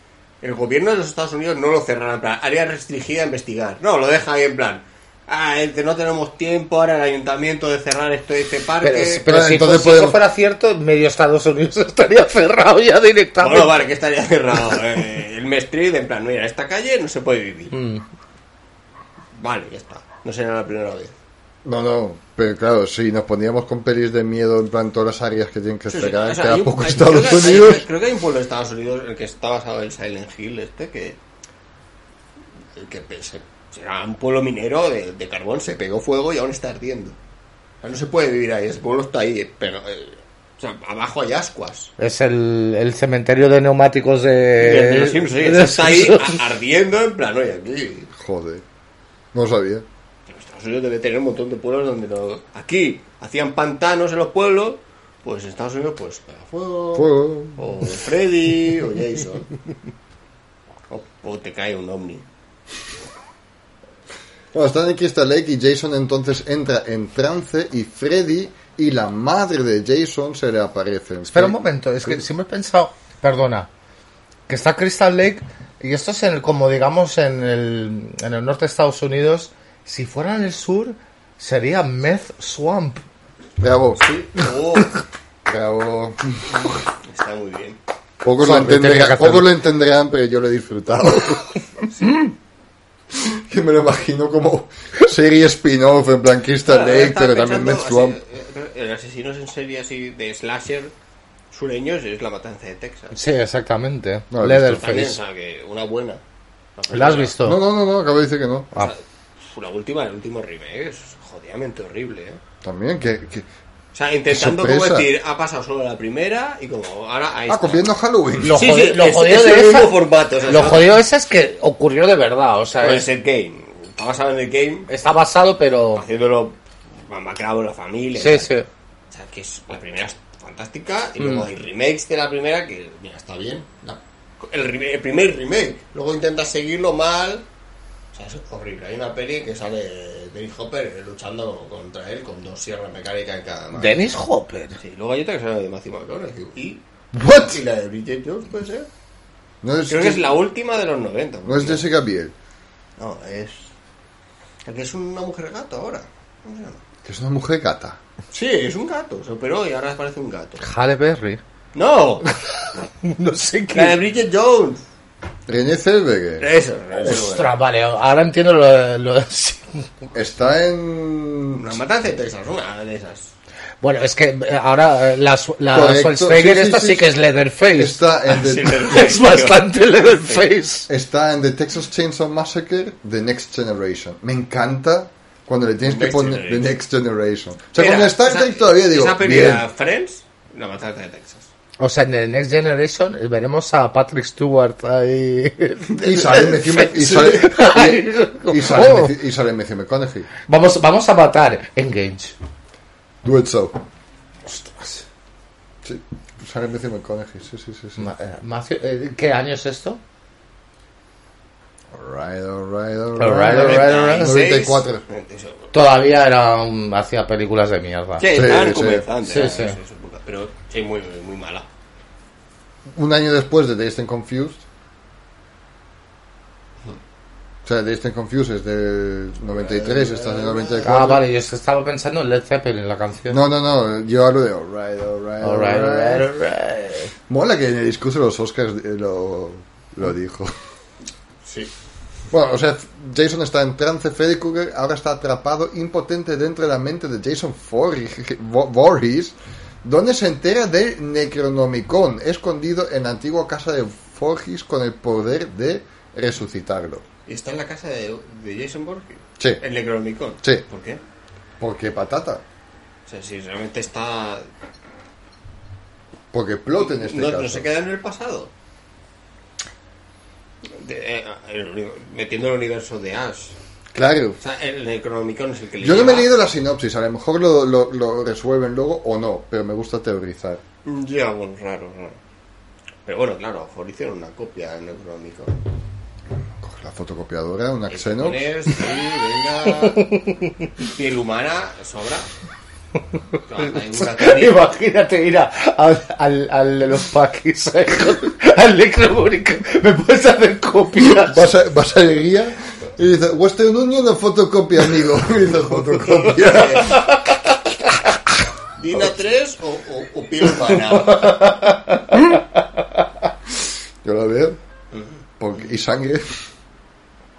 el gobierno de los Estados Unidos no lo cerrará en plan, área restringida a investigar. No, lo deja ahí en plan. Ah, este, no tenemos tiempo ahora el ayuntamiento de cerrar esto, este parque. Pero, pero si, entonces si podemos- eso fuera cierto, medio Estados Unidos estaría cerrado ya directamente. Bueno, vale, que estaría cerrado eh, el Mestrid, en plan, mira, esta calle no se puede vivir. Mm. Vale, ya está. No será la primera vez. No, no, pero claro, si nos poníamos con pelis de miedo en plan todas las áreas que tienen que Sí, sí, cerrar, o sea, queda hay un- poco hay- Estados creo que hay- Unidos. creo que hay un pueblo de Estados Unidos en el que está basado el Silent Hill este que el que pe- se- será un pueblo minero de, de carbón se pegó fuego y aún está ardiendo. O sea, no se puede vivir ahí, ese pueblo está ahí, pero eh, o sea, abajo hay ascuas. Es el, el cementerio de neumáticos de. Eh, De- de los Simpsons, sí, de los está ahí Simpsons. a- ardiendo en plan, oye, aquí Joder, no lo sabía. pero Estados Unidos debe tener un montón de pueblos donde no- aquí hacían pantanos en los pueblos, pues en Estados Unidos pues pega fuego. Fuego. O Freddy, o Jason. O, o te cae un ovni. Bueno, están en Crystal Lake y Jason entonces entra en trance y Freddy y la madre de Jason se le aparecen. Espera un momento, es que siempre he pensado, perdona, que está Crystal Lake y esto es en el, como digamos en el, en el norte de Estados Unidos, si fuera en el sur sería Meth Swamp. Bravo, Oh, bravo. está muy bien. Pocos lo, Joder, tenía que entenderán, hacerlo. pocos lo entenderán, pero yo lo he disfrutado. que me lo imagino como serie spin-off en plan Crystal Lake, Estaba pero también pensando, Meth Swamp. así, eh, El asesino en serie así de slasher sureños es la matanza de Texas. Sí, exactamente. No lo he También, o Leatherface. sea, que una buena. ¿La has No, visto? no, no, no, acabo de decir que no. Ah, La última, el último remake es jodidamente horrible, ¿eh? También, que. que- O sea, intentando Qué como sorpresa. decir, ha pasado solo la primera y como ahora ahí Ah, está. copiando Halloween. lo Sí, jodido, sí, lo es- jodido es de el esa, mismo formato, o sea, lo ¿no? jodido de esa es que ocurrió de verdad, o sea, Pues es- el game. Está basado en el game, está basado pero... haciéndolo mamacrabo la familia. Sí, Mm. sí. O sea, que es, la primera es fantástica y luego hay remakes de la primera que, mira, está bien. La- el, rem- el primer remake. Luego intentas seguirlo mal. O sea, es horrible. Hay una peli que sale Dennis Hopper luchando contra él con dos sierras mecánicas en cada mano. Dennis Hopper. Sí, luego hay otra que se llama de Matthew McConaughey. ¿Y? What? ¿Y la de Bridget Jones puede ser? No es, Creo que es la última de los 90. no es porque- Jessica Biel, No, es. El que es una mujer gato ahora. ¿Cómo se llama? que es una mujer gata. Sí, es un gato, se operó y ahora parece un gato. Halle Berry. Eh, ¡No! No sé La de Bridget Jones. René Zellweger Eso, Ostras, pues, vale, ahora entiendo lo, lo- sí. está en... Eh. Una matanza de Texas, una de esas. Bueno, es que eh, ahora eh, la, su- la Correcto, Schwarzenegger sí, sí, esta sí, sí, sí. que es Leatherface. Está Ah, en, the, Es bastante Leatherface. está en The Texas Chainsaw Massacre, The Next Generation. Me encanta cuando le tienes que Next poner The Generation. Next Generation. O sea, Mira, con Star esa- Trek todavía digo, Esa película, bien. Friends, la matanza de Texas. O sea, en el Next Generation eh, veremos a Patrick Stewart ahí. Y sale Matthew Mc- y sale- y- y sale Oh. Matthew- y sale Matthew McConaughey. Vamos, vamos a matar Engage. Do it so. Sí, sale Matthew McConaughey, sí, sí, sí. sí. Ma- eh, Matthew- eh, ¿Qué año es esto? Alright, alright, alright. Alright, alright, alright. 94. 96. Todavía era un- hacía películas de mierda. Sí, Sí, estaban sí. comenzando. Sí, eh, sí. su puta- Pero sí, muy, muy mala. Un año después de Dazed and Confused. O sea, Dazed and Confused es del 93, esta es del 94. Ah, vale, yo es que estaba pensando en Led Zeppelin, la canción. No, no, no, yo hablo de alright, alright, Alright, alright. alright, alright. Mola que en el discurso de los Oscars eh, lo, lo dijo. Sí. Bueno, o sea, Jason está en trance, Freddy Krueger ahora está atrapado, impotente dentro de la mente de Jason Voorhi- Vo- Voorhees, donde se entera del Necronomicon, escondido en la antigua casa de Voorhees con el poder de resucitarlo. Y está en la casa de, de Jason Borges. Sí. El Necronomicon. Sí. ¿Por qué? Porque patata, O sea, si realmente está. porque plot en este no, caso. no se queda en el pasado. De- eh, el uni- metiendo el universo de Ash. Claro. O sea, el Necronomicon es el que le Yo no me he lleva- leído la sinopsis, a lo mejor lo, lo- lo resuelven luego o no, pero me gusta teorizar. Ya, bueno, raro, raro. Pero bueno, claro, a lo mejor hicieron una copia del Necronomicon. Coge la fotocopiadora, una El Xenos. japonés, Sí, venga. Piel humana, sobra. Hay un gato Imagínate ir a- al, al, al de los paquis, al Necronomicon. ¿Me puedes hacer copias? Vas a, vas a la guía y dice, Western Union o fotocopia, amigo. Y dice, Eh, fotocopia. Dina 3 o, o, o piel humana. Yo la veo. Porque- y sangre.